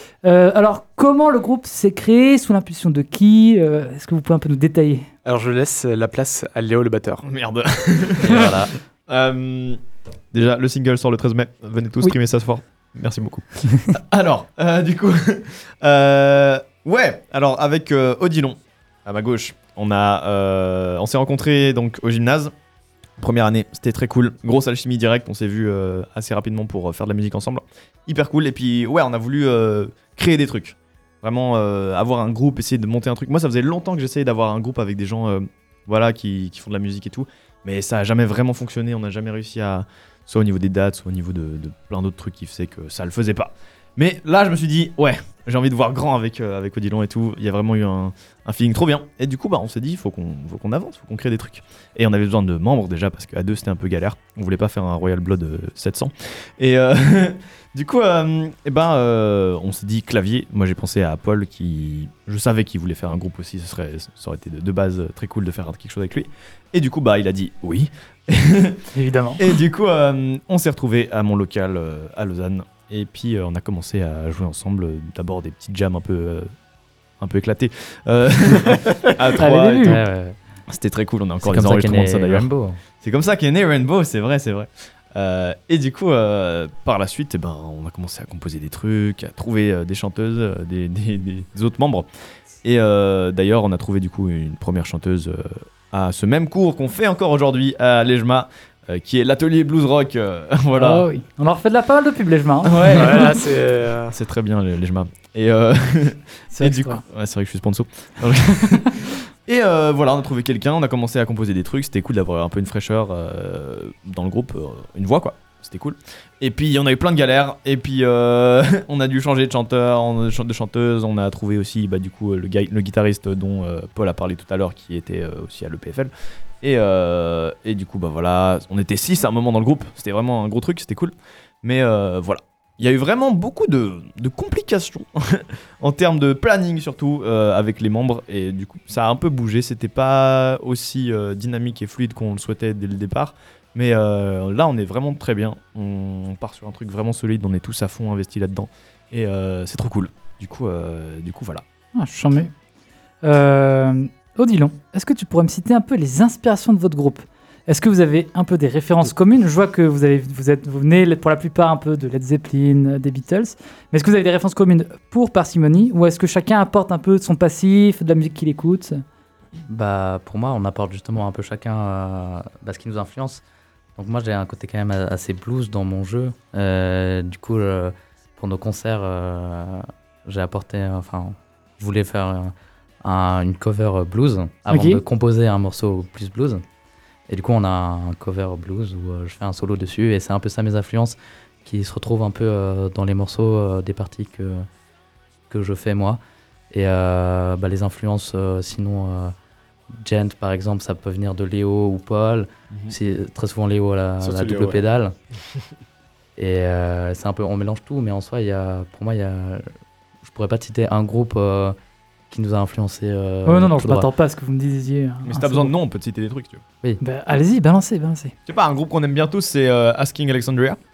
Euh, alors comment le groupe s'est créé, sous l'impulsion de qui Euh, Est-ce que vous pouvez un peu nous détailler Alors je laisse euh, la place à Léo le batteur. Merde. Et voilà. Euh, déjà, le single sort le 13 mai. Venez tous Oui. streamer ça ce soir. Merci beaucoup. alors, euh, du coup, euh, ouais. Alors, avec euh, Odilon à ma gauche, on a, euh, on s'est rencontrés donc au gymnase. Première année, c'était très cool. Grosse alchimie directe. On s'est vu euh, assez rapidement pour euh, faire de la musique ensemble. Hyper cool. Et puis, ouais, on a voulu euh, créer des trucs. Vraiment euh, avoir un groupe, essayer de monter un truc. Moi, ça faisait longtemps que j'essayais d'avoir un groupe avec des gens, euh, voilà, qui- qui font de la musique et tout. Mais ça a jamais vraiment fonctionné, on n'a jamais réussi à. Soit au niveau des dates, soit au niveau de, de plein d'autres trucs qui faisaient que ça le faisait pas. Mais là, je me suis dit, ouais, j'ai envie de voir grand avec, euh, avec Odilon et tout. Il y a vraiment eu un, un feeling trop bien. Et du coup, bah, on s'est dit, faut qu'on faut qu'on avance, faut qu'on crée des trucs. Et on avait besoin de membres déjà, parce qu'à deux, c'était un peu galère. On voulait pas faire un Royal Blood euh, 700. Et euh, du coup, euh, eh ben, euh, on s'est dit clavier. Moi, j'ai pensé à Paul qui. Je savais qu'il voulait faire un groupe aussi. Ça, serait, ça aurait été de, de base euh, très cool de faire quelque chose avec lui. Et du coup, bah, il a dit oui. Évidemment. Et du coup, euh, on s'est retrouvés à mon local euh, à Lausanne. Et puis, euh, on a commencé à jouer ensemble. euh, D'abord des petites jams un peu, euh, un peu éclatées. euh, à trois. et début. tout. Ouais, ouais, ouais. C'était très cool. On a C'est encore comme des ça qu'est enregistrements né de ça d'ailleurs. Rainbow. C'est comme ça qu'est né Rainbow. C'est vrai, c'est vrai. Euh, et du coup, euh, par la suite, eh ben, on a commencé à composer des trucs, à trouver euh, des chanteuses, euh, des, des- des autres membres. Et euh, d'ailleurs, on a trouvé du coup une première chanteuse euh, à ce même cours qu'on fait encore aujourd'hui à Lejma, euh, qui est l'atelier blues rock. euh, voilà. Ah oui. On leur fait de la parole de pub, les chemins. hein. Ouais. Voilà, c'est. euh, C'est très bien les, les Jma. Et, euh, C'est vrai et du que coup, toi. ouais, c'est vrai que je suis sponsor. et euh, voilà, on a trouvé quelqu'un, on a commencé à composer des trucs. C'était cool d'avoir un peu une fraîcheur euh, dans le groupe, euh, une voix quoi. C'était cool. Et puis on a eu plein de galères. Et puis euh, on a dû changer de chanteur, on a chan- de chanteuse. On a trouvé aussi bah, du coup le, gui- le guitariste dont euh, Paul a parlé tout à l'heure, qui était euh, aussi à l'EPFL. Et, euh, et du coup bah voilà, on était 6 à un moment dans le groupe. C'était vraiment un gros truc, c'était cool. Mais euh, voilà. Il y a eu vraiment beaucoup de, de complications en termes de planning surtout euh, avec les membres et du coup ça a un peu bougé. C'était pas aussi euh, dynamique et fluide qu'on le souhaitait dès le départ, mais euh, là on est vraiment très bien. On part sur un truc vraiment solide. On est tous à fond investis là-dedans et euh, c'est trop cool. Du coup, euh, du coup voilà. Ah, chambé. Euh, Odilon, est-ce que tu pourrais me citer un peu les inspirations de votre groupe Est-ce que vous avez un peu des références communes Je vois que vous, avez, vous, êtes, vous venez pour la plupart un peu de Led Zeppelin, euh, des Beatles. Mais est-ce que vous avez des références communes pour Parcimonie Ou est-ce que chacun apporte un peu de son passif, de la musique qu'il écoute Bah, pour moi, on apporte justement un peu chacun euh, bah, ce qui nous influence. Donc moi, j'ai un côté quand même assez blues dans mon jeu. Euh, du coup, euh, pour nos concerts, euh, j'ai apporté, euh, enfin, je voulais faire euh, un- une cover euh, blues avant Ok. de composer un morceau plus blues. Et du coup, on a un cover blues où euh, je fais un solo dessus et c'est un peu ça mes influences qui se retrouvent un peu euh, dans les morceaux euh, des parties que, que je fais moi. Et euh, bah, les influences, euh, sinon, euh, Gent par exemple, ça peut venir de Léo ou Paul. Mhm. C'est très souvent Léo à la, Surtout la double Léo, ouais. pédale. et euh, c'est un peu, on mélange tout, mais en soi, il y a, pour moi, il y a, je pourrais pas te citer un groupe euh, qui nous a influencé. euh, Oh Non, non, tout je droit. m'attends pas à ce que vous me disiez. hein. Mais si t'as besoin de nom, on peut te citer des trucs. Tu veux. Bah, Allez-y, balancez, balancez. Je sais pas, un groupe qu'on aime bien tous, c'est euh, Asking Alexandria.